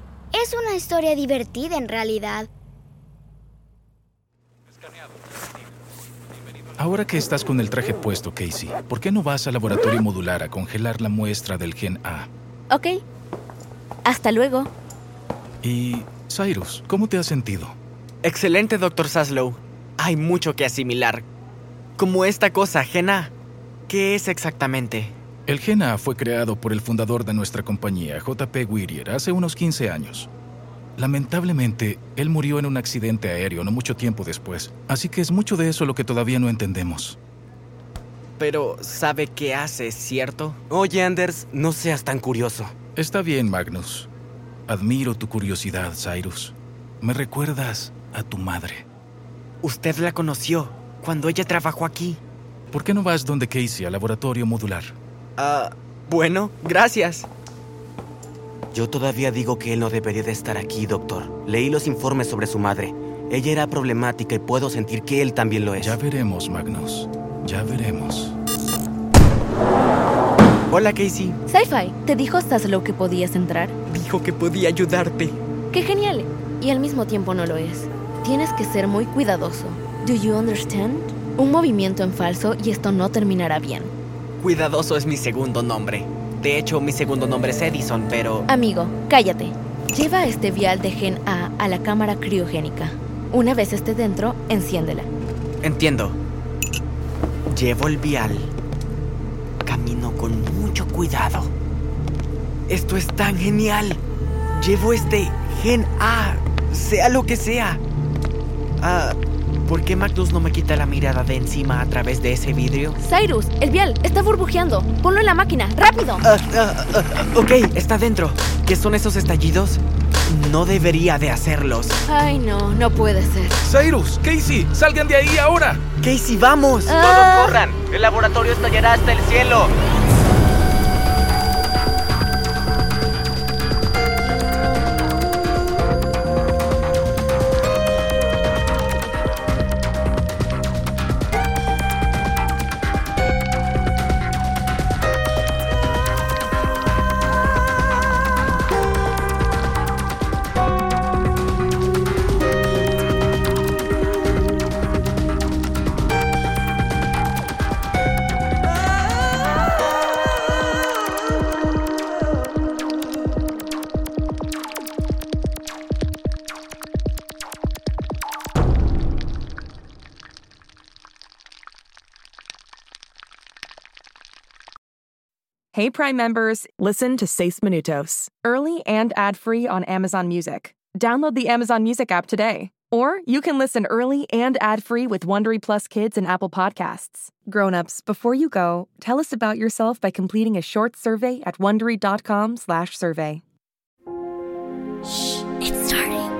Es una historia divertida en realidad. Ahora que estás con el traje puesto, Casey, ¿por qué no vas al laboratorio modular a congelar la muestra del gen A? Ok. Hasta luego. Y, Cyrus, ¿cómo te has sentido? Excelente, doctor Saslow. Hay mucho que asimilar. Como esta cosa, Gena. ¿Qué es exactamente? El gen A fue creado por el fundador de nuestra compañía, JP Whittier, hace unos 15 años. Lamentablemente, él murió en un accidente aéreo no mucho tiempo después, así que es mucho de eso lo que todavía no entendemos. Pero sabe qué hace, ¿cierto? Oye, Anders, no seas tan curioso. Está bien, Magnus. Admiro tu curiosidad, Cyrus. Me recuerdas a tu madre. Usted la conoció cuando ella trabajó aquí. ¿Por qué no vas donde Casey al laboratorio modular? Ah, bueno, gracias. Yo todavía digo que él no debería de estar aquí, doctor. Leí los informes sobre su madre. Ella era problemática y puedo sentir que él también lo es. Ya veremos, Magnus. Ya veremos. Hola, Casey. Sci-Fi, ¿te dijo Saslow que podías entrar? Dijo que podía ayudarte. ¡Qué genial! Y al mismo tiempo no lo es. Tienes que ser muy cuidadoso. ¿Do you understand? Un movimiento en falso y esto no terminará bien. Cuidadoso es mi segundo nombre. De hecho, mi segundo nombre es Edison, pero... Amigo, cállate. Lleva este vial de gen A a la cámara criogénica. Una vez esté dentro, enciéndela. Entiendo. Llevo el vial. Camino con mucho cuidado. Esto es tan genial. Llevo este gen A, sea lo que sea. Ah, ¿Por qué Magnus no me quita la mirada de encima a través de ese vidrio? Cyrus, el vial está burbujeando. Ponlo en la máquina, rápido. Ah, ah, ah, ah, ok, está dentro. ¿Qué son esos estallidos? No debería de hacerlos. Ay, no, no puede ser. Cyrus, Casey, salgan de ahí ahora. Casey, vamos. Ah. corran! ¡El laboratorio estallará hasta el cielo! Hey Prime members, listen to Seis Minutos, early and ad-free on Amazon Music. Download the Amazon Music app today. Or you can listen early and ad-free with Wondery Plus Kids and Apple Podcasts. Grown-ups, before you go, tell us about yourself by completing a short survey at wondery.com slash survey. It's starting.